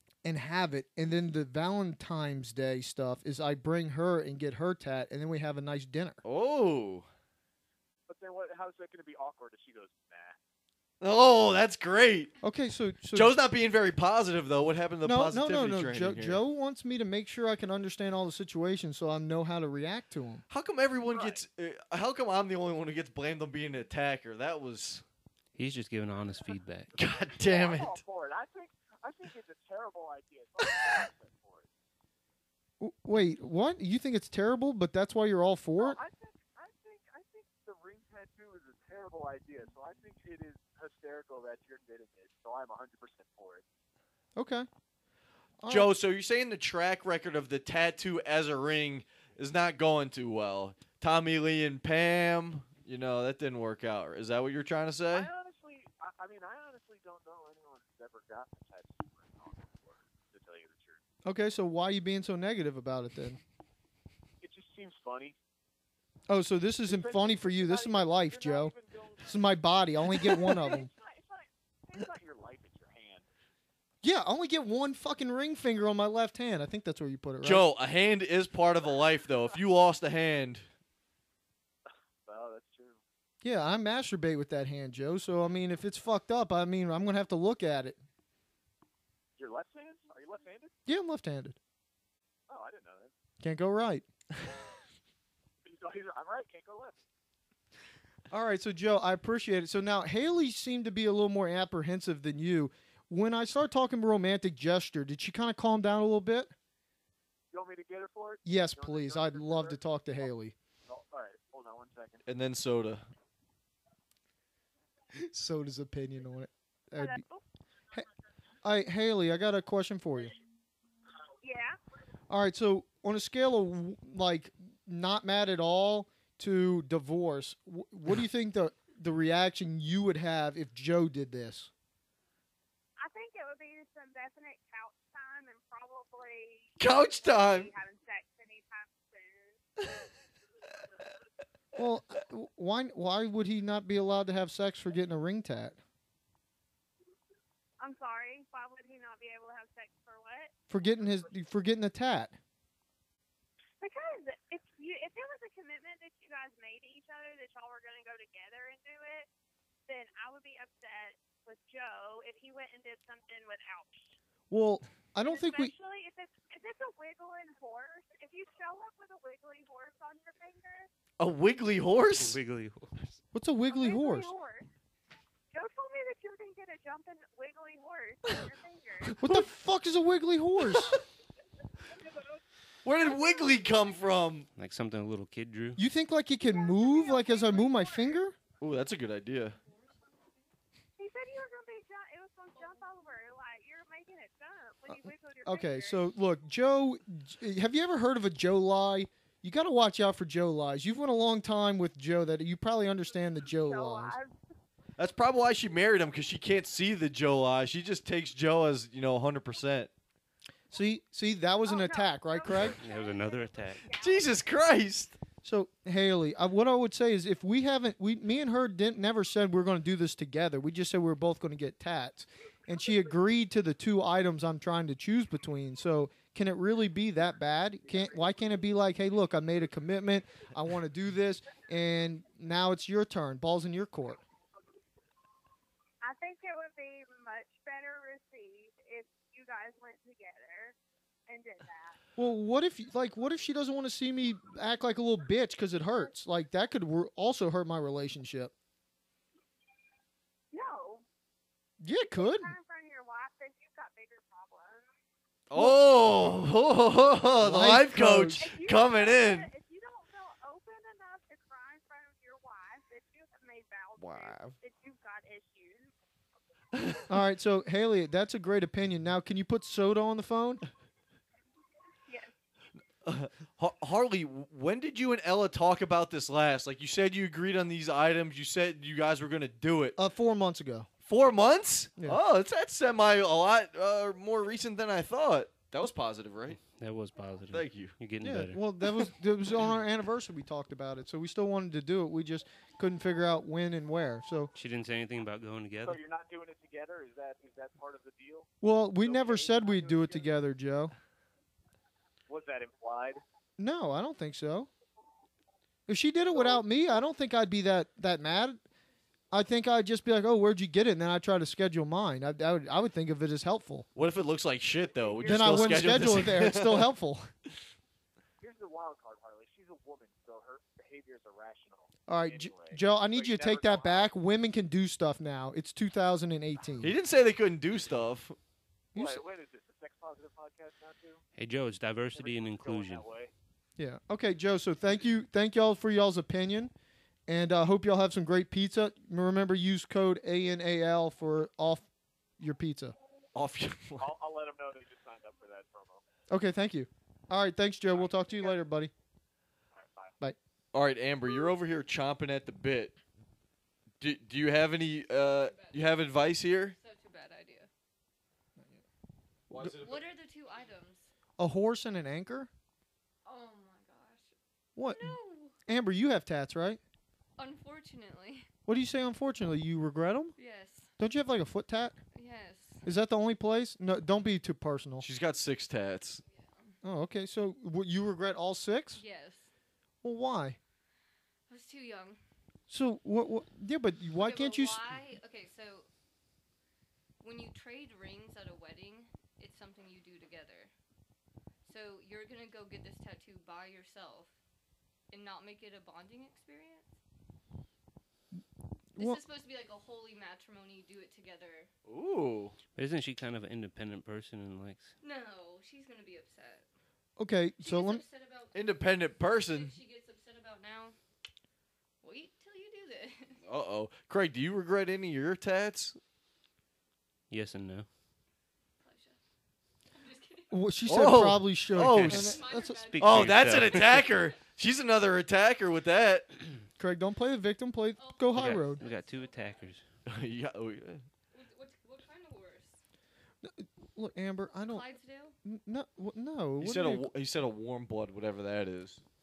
and have it, and then the Valentine's Day stuff is I bring her and get her tat, and then we have a nice dinner. Oh. But then, what? How is that going to be awkward if she goes, Nah? Oh, that's great. Okay, so, so Joe's not being very positive though. What happened to the no, no, positivity no, no. training Joe, here? Joe wants me to make sure I can understand all the situations so I know how to react to them. How come everyone Right. gets? Uh, how come I'm the only one who gets blamed on being an attacker? That was. He's just giving honest feedback. God damn it. I'm all for it. I think I think it's a terrible idea. So I'm 100% for it. W- wait, what? You think it's terrible, but that's why you're all for No, it? I think I think I think the ring tattoo is a terrible idea. So I think it is hysterical that you're admitting it. So I'm 100% for it. Okay. All Joe, right. so you're saying the track record of the tattoo as a ring is not going too well. Tommy Lee and Pam, you know, that didn't work out. Is that what you're trying to say? I honestly, I, I mean, I honestly don't know anyone who's ever gotten a tattoo ring on before. To tell you the truth, Okay, so why are you being so negative about it then? it just seems funny. Oh, so this isn't funny for you. You're This not is my even- life, Joe. you're not even going- This is my body. I only get one of them. It's not, it's not, it's not your life; it's your hand. Yeah, I only get one fucking ring finger on my left hand. I think that's where you put it, right? Joe, a hand is part of a life, though. If you lost a hand, Well, that's true. Yeah, I masturbate with that hand, Joe. So I mean, if it's fucked up, I mean, I'm gonna have to look at it. Your left hand? Are you left-handed? Yeah, I'm left-handed. Oh, I didn't know that. Can't go right. He's like, I'm right. Can't go left. All right, so Joe, I appreciate it. So now Haley seemed to be a little more apprehensive than you. When I start talking romantic gesture, did she kind of calm down a little bit? You want me to get her for it? Yes, You want- please. you want I'd me love get to her? talk to Haley. Oh, all right. Hold on one second. and then soda. Soda's opinion on it. That'd be- Hello? All right, Haley, I got a question for you. Oh, Yeah. All right, so on a scale of w- like not mad at all to divorce, wh- what do you think the the reaction you would have if Joe did this? I think it would be some definite couch time and probably Couch wouldn't time. be having sex anytime soon. Well, w- why why would he not be allowed to have sex for getting a ring tat? I'm sorry. Why would he not be able to have sex for what? For getting his for getting a tat. Because if you if there was a commitment that you guys made to each other that y'all were gonna go together and do it, then I would be upset with Joe if he went and did something without me. Well, I don't think we Especially if it's if it's a wiggling horse. If you show up with a wiggly horse on your finger, A wiggly horse? Wiggly horse. What's a wiggly a horse? Joe told me that you can get a jumping wiggly horse on your finger. What the fuck is a wiggly horse? Where did wiggly come from? Like something a little kid drew. You think like it can move like as I move my finger? Ooh, that's a good idea. He said you were gonna be jump. It was gonna jump over. Like you're making it jump when you wiggled your Uh, Okay, finger. so look, Joe, J- have you ever heard of a Joe lie? You got to watch out for Joe lies. You've went a long time with Joe that you probably understand the Joe lies. I, That's probably why she married him, because she can't see the Joe eye. She just takes Joe as, you know, 100%. See, see, that was Oh, an no. attack, right, Craig? There was another attack. Jesus Christ. So Haley, I, what I would say is if we haven't, we, me and her didn't never said we are going to do this together. We just said we were both going to get tats, and she agreed to the two items I'm trying to choose between. So can it really be that bad? Can't why can't it be like, hey, look, I made a commitment, I want to do this, and now it's your turn, balls in your court. I think it would be much better received if you guys went together and did that. Well, what if like what if she doesn't want to see me act like a little bitch because it hurts? Like that could wor- also hurt my relationship. No, Yeah, it could. turn in front of your wife. Then you've got bigger problems. Oh, the Life life coach If you coming don't in. feel- If you don't feel open enough to cry in front of your wife, if you have made vows, Wow. if you've got issues, All right, so Haley, that's a great opinion. Now, can you put soda on the phone? yes. Har- Harley, when did you and Ella talk about this last? Like you said, you agreed on these items. You said you guys were gonna do it. Uh, four months ago. Four months? Yeah. Oh, that's, that's semi a lot uh, more recent than I thought. That was positive, right? That was positive. Thank you. You're getting yeah. better. Well, that was that was on our anniversary. We talked about it, so we still wanted to do it. We just couldn't figure out when and where. So, She didn't say anything about going So together. you're not doing it together? Is that is that part of the deal? well, we Okay, never said not we'd do doing it it together, Joe. Was that implied? No, I don't think so. If she did it without me, I don't think I'd be that that mad. I think I'd just be like, "Oh, where'd you get it?" And then I try to schedule mine. I, I would I would think of it as helpful. What if it looks like shit though? Would you then I still wouldn't schedule this? it there. It's still helpful. Here's the wild card, Harley. She's a woman, so her behavior is irrational. All right, J- Anyway, Joe, I so need you you to take never know that back. Women can do stuff now. It's 2018. He didn't say they couldn't do stuff. You Wait, s- what is this? A sex positive podcast now too? Hey, Joe, it's diversity and Everything's going inclusion. that way. yeah. Okay, Joe. So thank you, thank y'all for y'all's opinion, and uh, hope y'all have some great pizza. Remember, use code ANAL for off your pizza. Off your I'll, I'll let them know they just signed up for that promo. Okay, thank you. All right, thanks, Joe. We'll talk to you later, buddy. All right, bye. All right, Amber, you're over here chomping at the bit. Do, do you have any uh you have advice here? Such a bad idea. Why is it What are the two items? A horse and an anchor. Oh my gosh. What? No. Amber, you have tats, right? Unfortunately. What do you say? Unfortunately, you regret them. Yes. Don't you have like a foot tat? Yes. Is that the only place? No, don't be too personal. She's got six tats. Oh, okay. So w- you regret all six? Yes. Well, why? I was too young. So what? what yeah, but why Okay, can't but you? s- Why? Okay, so when you trade rings at a wedding, it's something you do together. So you're gonna go get this tattoo by yourself, and not make it a bonding experience. This Well- is supposed to be like a holy matrimony. You do it together. Ooh. Isn't she kind of an independent person and likes? No, she's gonna be upset. okay, She so gets let me. upset about Independent person. What she gets upset about now. Wait till you do this. Uh oh. Craig, do you regret any of your tats? Yes and no. Pleasure. I'm just kidding. Well, she said Oh. probably should. Oh, And s- that- that's a- Speak Oh, for that's an yourself. attacker. She's another attacker with that. Craig, don't play the victim. Play Oh. go We high got- road. We got two attackers. yeah, oh, yeah. What, what, what kind of worse? Look, Amber, I don't. Clydesdale? n- No, wh- no. He what said do a you- wa- he said a warm blood, whatever that is.